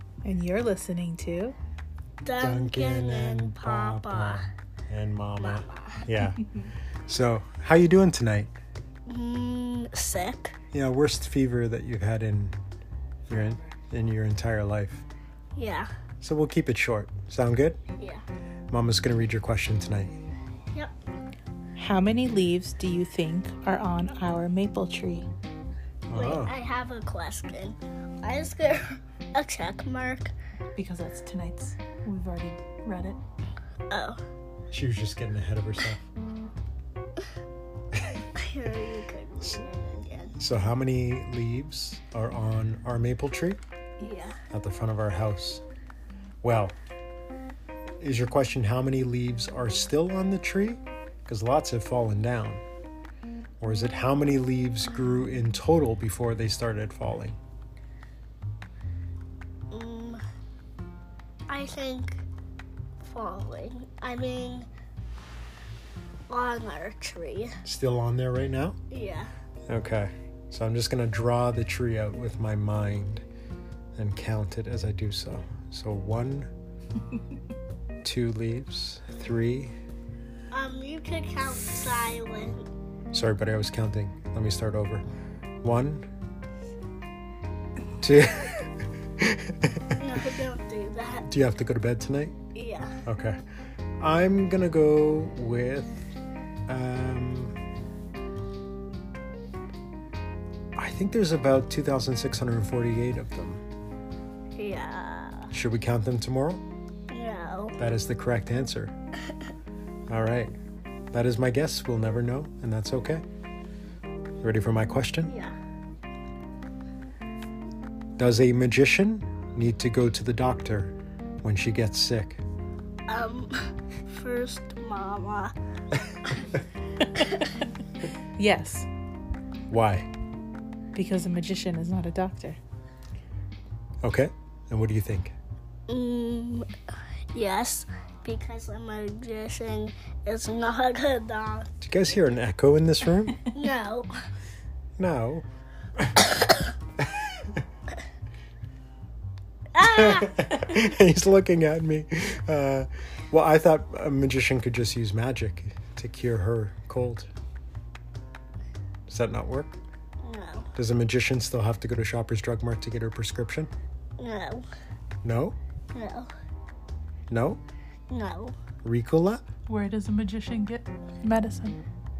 And you're listening to Duncan and Papa. And Mama. Yeah. so, how you doing tonight? Mm, sick? Yeah, worst fever that you've had in your in your entire life. Yeah. So we'll keep it short. Sound good? Yeah. Mama's gonna read your question tonight. Yep. How many leaves do you think are on our maple tree? Wait, Oh. I have a question. I just got a check mark. Because that's tonight's. We've already read it. Oh, She was just getting ahead of herself. here you can read it again. So how many leaves are on our maple tree Yeah. at the front of our house? Well, is your question how many leaves are still on the tree? Because lots have fallen down. Or is it how many leaves grew in total before they started falling? Mm, I think falling. I mean, on our tree. Still on there right now? Yeah. Okay. So I'm just going to draw the tree out with my mind and count it as I do so. So one, two leaves, three. Um, you could count silent. Sorry, buddy, I was counting. Let me start over. One, two. No, don't do that. do you have to go to bed tonight? Yeah. Okay. I'm going to go with. Um, I think there's about 2,648 of them. Yeah. Should we count them tomorrow? No. That is the correct answer. All right. That is my guess. We'll never know, and that's okay. Ready for my question? Yeah. Does a magician need to go to the doctor when she gets sick? Um, first, Mama. Yes, Why? because a magician is not a doctor. Okay. And what do you think? Mm, yes, because a magician is not a dog. Do you guys hear an echo in this room? No. no. Ah! He's looking at me. Uh, well, I thought a magician could just use magic to cure her cold. Does that not work? No. Does a magician still have to go to Shoppers Drug Mart to get her prescription? No. No? No. No? No. Ricola? Where does a magician get medicine?